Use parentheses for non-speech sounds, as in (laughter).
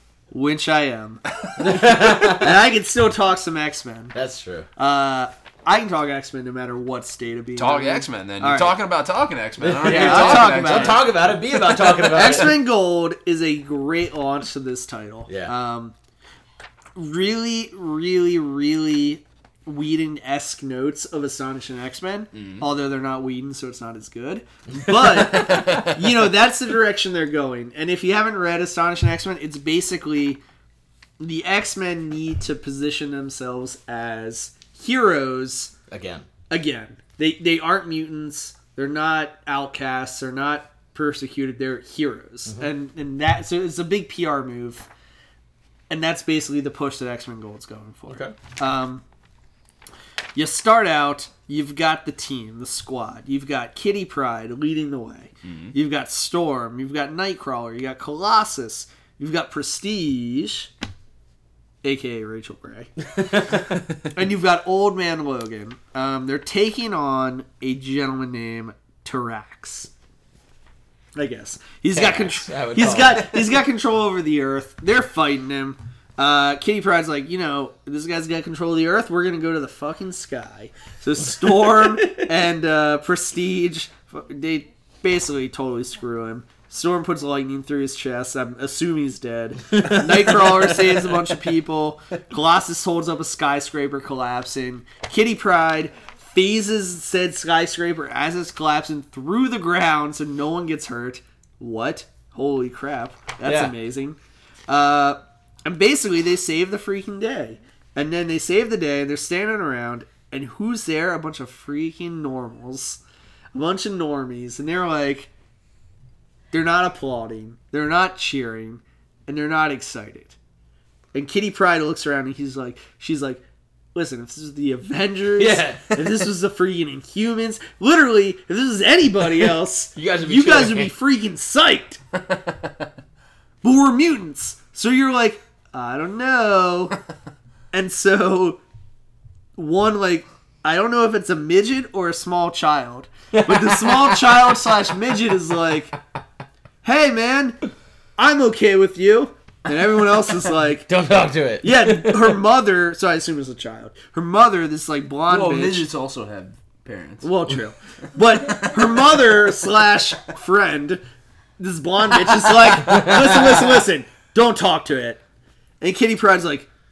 which (laughs) I am, and I can still talk some X Men. That's true. Uh, I can talk X Men no matter what state of being. talk I'm in. X Men. Then All you're right. talking about talking X Men. Yeah, I'll talk about Don't talk about it. Be about talking about X it. Men Gold is a great launch to this title. Yeah. Um, really, really, really Whedon esque notes of Astonishing X Men, although they're not Whedon, so it's not as good. But, you know, that's the direction they're going. And if you haven't read Astonishing X Men, it's basically the X Men need to position themselves as heroes Again. again they they aren't mutants they're not outcasts they're not persecuted they're heroes and and that so it's a big pr move and that's basically the push that x-men gold's going for um you start out you've got the team the squad you've got kitty pride leading the way Mm-hmm. you've got storm you've got nightcrawler you got colossus you've got prestige aka Rachel (laughs) Gray. and you've got Old Man Logan. Um, they're taking on a gentleman named Tarax. I guess he's got Tarax, I control. would He's call got he's got control over the Earth. They're fighting him. Uh, Kitty Pride's like, you know, this guy's got control of the Earth. We're gonna go to the fucking sky. So Storm and uh, Prestige, fu- they basically totally screw him. Storm puts lightning through his chest. I'm assuming he's dead. Nightcrawler saves a bunch of people. Colossus holds up a skyscraper collapsing. Kitty Pride phases said skyscraper as it's collapsing through the ground so no one gets hurt. What? Holy crap. That's Yeah. amazing. Uh, and basically, they save the freaking day. And then they save the day and they're standing around. And who's there? A bunch of freaking normals. A bunch of normies. And they're like, they're not applauding, they're not cheering, and they're not excited. And Kitty Pride looks around and he's like, she's like, listen, if this was the Avengers, Yeah. if this was the freaking Inhumans, literally, if this was (laughs) anybody else, You guys would be you guys would cheering. be freaking (laughs) psyched. but we're mutants, so you're like, I don't (laughs) know. and so, one like, I don't know if it's a midget or a small child, but the (laughs) small child slash midget is like, hey man, I'm okay with you. And everyone else is (laughs) like, Don't talk to it. yeah, her mother. So I assume it's a child. Her mother, this like blonde Well, bitch. midgets also have parents. Well, true, but her mother slash friend, this blonde bitch, is like, listen, listen, listen. Don't talk to it. And Kitty Pride's like,